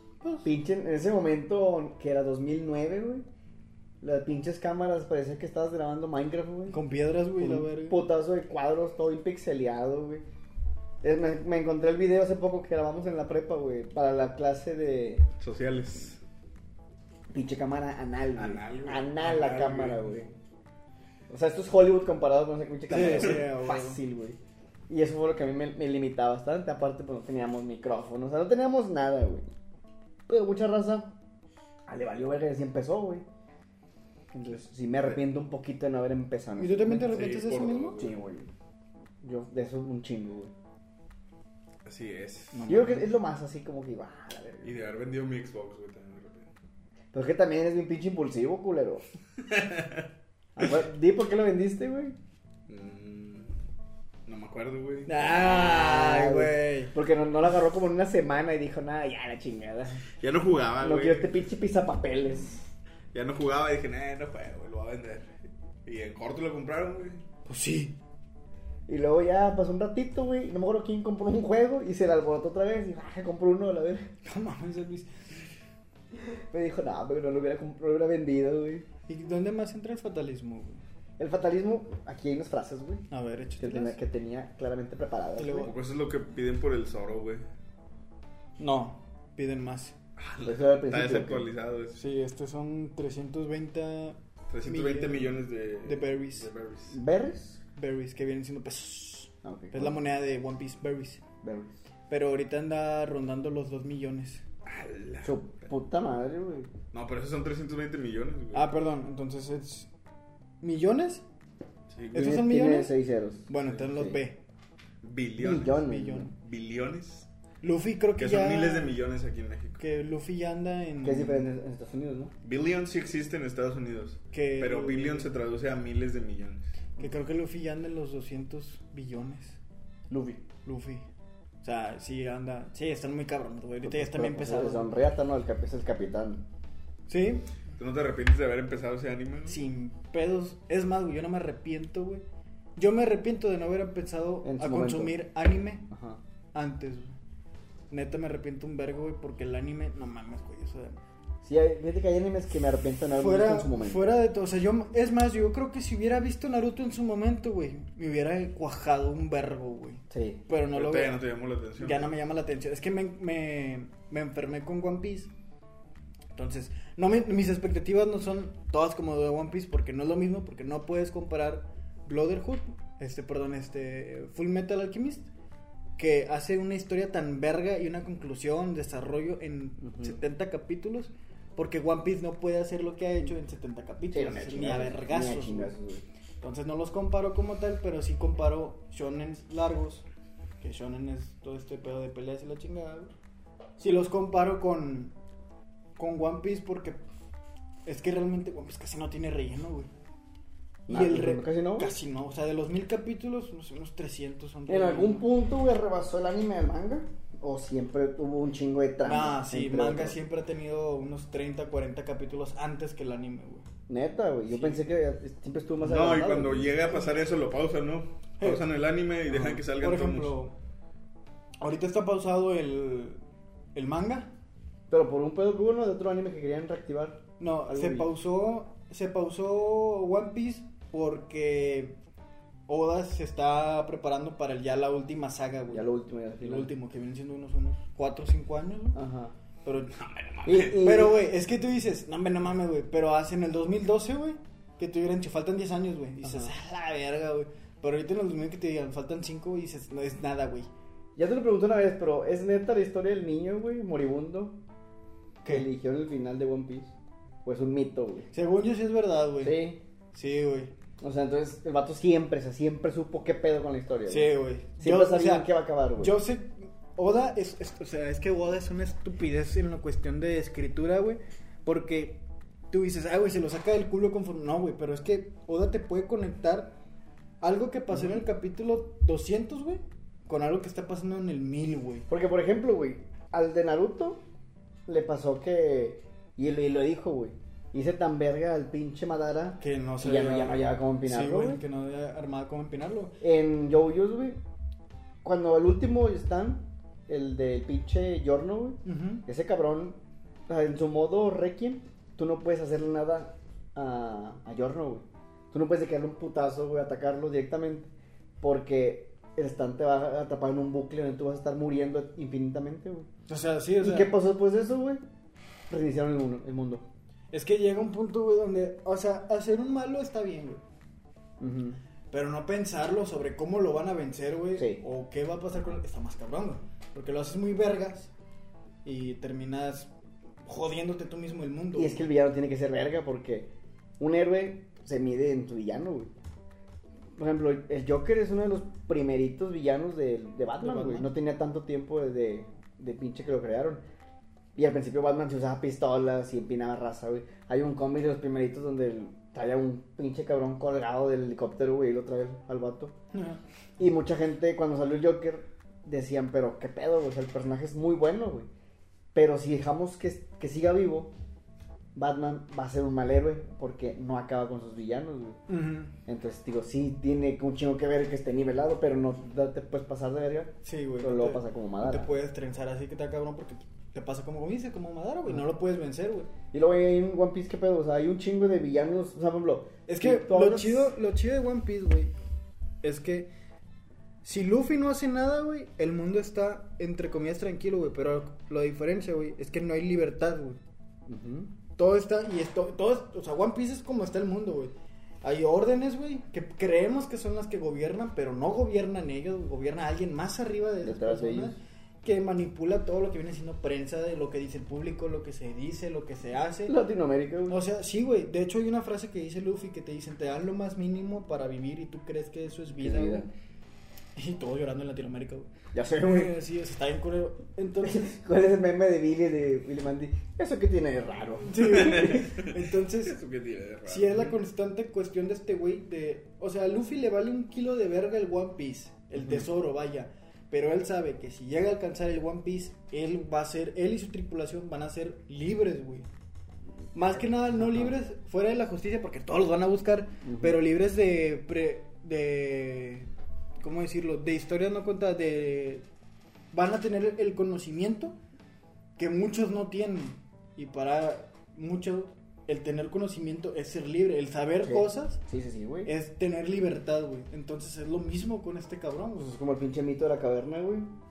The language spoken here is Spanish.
Pues. pinche, en ese momento, que era 2009, güey, las pinches cámaras parecía que estabas grabando Minecraft, güey. Con piedras, güey, la un verga. putazo de cuadros, todo bien pixeleado, güey. Es- Me, me encontré el video hace poco que grabamos en la prepa, güey, para la clase de Sociales. pinche cámara anal, güey. Anal, Anal, güey. la Anal, cámara, güey. güey. O sea, esto es Hollywood comparado con esa pinche cámara. sí, güey. a huevo. Fácil, güey. Y eso fue lo que a mí me, me limitaba bastante. Aparte, pues no teníamos micrófono. O sea, no teníamos nada, güey. Pero mucha raza ah, le valió verga y así empezó, güey. Entonces, sí me arrepiento un poquito de no haber empezado. ¿Y tú también te arrepientes Sí, de eso por- mismo? Sí, güey. Yo, de eso un chingo, güey. Así es. No. Yo creo que es lo más así como que, va, la verga. Y de haber vendido mi Xbox, güey, también. de repente. Pero es que también eres bien pinche impulsivo, culero. Acuer- Di por qué lo vendiste, güey. Mm, no me acuerdo, güey. Ay, güey. Ah, Porque no, no la agarró como en una semana y dijo, nada, ya la chingada. Ya no Ah, jugaba, no güey. quiero este pinche pisapapeles. Ya no jugaba y dije, nah, no juego, güey, lo voy a vender. Y en corto lo compraron, güey. Pues sí. Y luego ya pasó un ratito, güey. No me acuerdo quién compró un juego y se le alborotó otra vez. Y dijo, ah, compró uno a la vez. No mames, Luis. Me dijo, no, pero no lo hubiera, comp- no lo hubiera vendido, güey. ¿Y dónde más entra el fatalismo, güey? El fatalismo, aquí hay unas frases, güey. A ver, Que tenía, que échate. tenía claramente preparadas. Y luego- güey. Tampoco Pues eso es lo que piden por el Zoro, güey. No, piden más. Eso era al Está principio, güey. desactualizado. Es Sí, estos son 320 320 Millón. millones de... de berries. de berries. ¿Berries? berries que vienen siendo pesos. Ah, ok. Es la moneda de One Piece berries. Berries. Pero ahorita anda rondando los 2 millones. A la- Su puta madre, güey. No, pero esos son 320 millones, güey. Ah, perdón, entonces es. ¿Millones? Sí, güey. ¿Estos Tiene- son tiene millones? seis ceros. Bueno, entonces los Sí. B. Billones. Millones. Millones. güey. Billones. Luffy creo que, Que ya. son miles de millones aquí en México. Que Luffy ya anda en. Que es diferente en Estados Unidos, ¿no? Billions sí existe en Estados Unidos. Que- Pero billion se traduce a miles de millones. Que creo que Luffy ya anda en los 200 billones. Luffy. Luffy. O sea, sí anda. Sí, están muy cabrones, güey. Ahorita ya están bien Pero, pues, pesados. Son reata, ¿no? El cap es el capitán. Sí, ¿Tú no te arrepientes de haber empezado ese anime? güey? sin pedos. Es más, güey, yo no me arrepiento, güey. Yo me arrepiento de no haber empezado En su a momento. consumir anime Ajá. antes, güey. Neta me arrepiento un vergo, güey, porque el anime, no mames, güey, eso de... Sí, hay, fíjate que hay animes que me arrepiento de no haber visto Fuera, en su momento. fuera de todo, o sea, yo, es más, yo creo que si hubiera visto Naruto en su momento, güey, me hubiera cuajado un vergo, güey. Sí. Pero no Ahorita lo ya veo. no te llamó la atención. Ya no me llama la atención. Es que me, me, me enfermé con One Piece. Entonces, no me- mis expectativas no son todas como de One Piece porque no es lo mismo, porque no puedes comparar Brotherhood, este, perdón, este, Full Metal Alchemist, que hace una historia tan verga y una conclusión, desarrollo en Ujú. 70 capítulos, porque One Piece no puede hacer lo que ha hecho en 70 Sí, no capítulos, me ni a chingas- ni me vergazos. chingas, güey. Entonces no los comparo como tal, pero sí comparo shonen largos, que shonen es todo este pedo de peleas y la chingada. güey. Sí los comparo con con One Piece porque es que realmente One Piece casi no tiene relleno, güey. Y Nah, el pues, re- casi no, güey. casi no, o sea, de los mil capítulos, no sé, unos 300 son En relleno. algún punto, güey, rebasó el anime al manga. O siempre tuvo un chingo de trama. Ah, sí, entre manga otros? siempre ha tenido unos 30, 40 capítulos antes que el anime, güey. Neta, güey. Yo Sí. pensé que siempre estuvo más No, y adelantado, cuando güey. llega a pasar eso lo pausan, ¿no? Pausan el anime y dejan que salgan Por tomos. ejemplo, ahorita está pausado el el manga, Pero por un pedo que hubo uno de otro anime que querían reactivar. No, Algo se vi. pausó, se pausó One Piece porque Oda se está preparando para el- ya la última saga, güey. Ya lo último, Ah. ya al el final. último, que vienen siendo unos, unos 4 o 5 años, güey. Ajá. Pero, Y- y- pero, güey, es que tú dices, no, hombre, no mames, güey, pero hacen el 2012, güey, que te hubieran dicho, faltan 10 años, güey. Dices, a la verga, güey. Pero ahorita en el 2000 que te digan, faltan 5, güey, dices, no es nada, güey. Ya te lo pregunté una vez, pero ¿es neta la historia del niño, güey, moribundo? Que ¿Qué? eligió en el final de One Piece. Pues un mito, güey. Según yo sí es verdad, güey. Sí. Sí, güey. O sea, entonces el vato siempre, o sea, siempre supo qué pedo con la historia. Sí, güey. güey. Siempre Yo, o sabía sea, en qué va a acabar, güey. Yo sé, Oda es, es- o sea, es que Oda es una estupidez en la cuestión de escritura, güey, porque tú dices, ah, güey, se lo saca del culo conforme, no, güey, pero es que Oda te puede conectar algo que pasó en el capítulo 200, güey, con algo que está pasando en el mil, güey. Porque, por ejemplo, güey, al de Naruto le pasó que. Y lo, y lo dijo, güey. Hice tan verga al pinche Madara. Que no se Y ya había- no- ya no había cómo empinarlo, Sí, güey, güey. que no había armado cómo empinarlo. En Yoyos, güey. Cuando el último stand, el del pinche Yorno, güey. Ujú. Ese cabrón, o sea, en su modo Requiem, tú no puedes hacerle nada a, a Yorno, güey. Tú no puedes quedarle un putazo, güey, atacarlo directamente. Porque el stand te va a atrapar en un bucle donde tú vas a estar muriendo infinitamente, güey. O sea, sí, o sea. ¿Y qué pasó después de eso, güey? Reiniciaron el mundo. El mundo. Es que llega un punto, güey, donde, o sea, hacer un malo está bien, güey. Ujú. Pero no pensarlo sobre cómo lo van a vencer, güey. Sí. O qué va a pasar con... Está más cabrón, güey. Porque lo haces muy vergas y terminas jodiéndote tú mismo el mundo. Y es que el villano tiene que ser verga porque un héroe se mide en su villano, güey. Por ejemplo, el Joker es uno de los primeritos villanos de, de Batman, Batman. güey. No tenía tanto tiempo desde de pinche que lo crearon. Y al principio Batman se usaba pistolas y empinaba raza, güey. Hay un cómic de los primeritos donde el- trae a un pinche cabrón colgado del helicóptero, güey, y lo trae al vato. güey. Y mucha gente cuando salió el Joker decían, pero qué pedo, güey? O sea, el personaje es muy bueno, güey. Pero si dejamos que, que siga vivo, Batman va a ser un mal héroe porque no acaba con sus villanos, güey. Ujú. Entonces, digo, sí, tiene un chingo que ver que esté nivelado, pero no te puedes pasar de verga. Sí, güey. Pero no luego te- pasa como No te Madara. puedes trenzar así que te cabrón porque te pasa como dice, como Madara, güey. No lo puedes vencer, güey. Y luego hay en One Piece, ¿qué pedo? O sea, hay un chingo de villanos. O sea, por ejemplo, Es que tú lo hablas- chido, lo chido de One Piece, güey, es que si Luffy no hace nada, güey, el mundo está, entre comillas, tranquilo, güey. Pero la diferencia, güey, es que no hay libertad, güey. Ujú. Todo está, y esto, todo, es- o sea, One Piece es como está el mundo, güey. Hay órdenes, güey, que creemos que son las que gobiernan, pero no gobiernan ellos, güey, gobierna alguien más arriba de esas Detrás de personas ellos. que manipula todo lo que viene siendo prensa, de lo que dice el público, lo que se dice, lo que se hace. Latinoamérica, güey. O sea, sí, güey. De hecho, hay una frase que dice Luffy que te dicen, te dan lo más mínimo para vivir y tú crees que eso es vida, Es vida. güey. Y todo llorando en Latinoamérica, güey. Ya sé, güey. Sí, o sea, está bien culero. Entonces, ¿Cuál es el meme de Billy de Billy Mandy? Eso que tiene de raro. sí, güey. Entonces, Eso que tiene de raro. si es la constante cuestión de este güey de... O sea, a Luffy le vale un kilo de verga el One Piece, el tesoro, vaya. Pero él sabe que si llega a alcanzar el One Piece, él va a ser, él y su tripulación van a ser libres, güey. Más que nada, no libres fuera de la justicia, porque todos los van a buscar, Ujú. pero libres de, pre- de... ¿Cómo decirlo? De historias no contadas, de... Van a tener el conocimiento que muchos no tienen. Y para muchos, el tener conocimiento es ser libre. El saber Sí. cosas Sí, sí, sí, güey. es tener libertad, güey. Entonces es lo mismo con este cabrón, güey. Pues es como el pinche mito de la caverna, güey.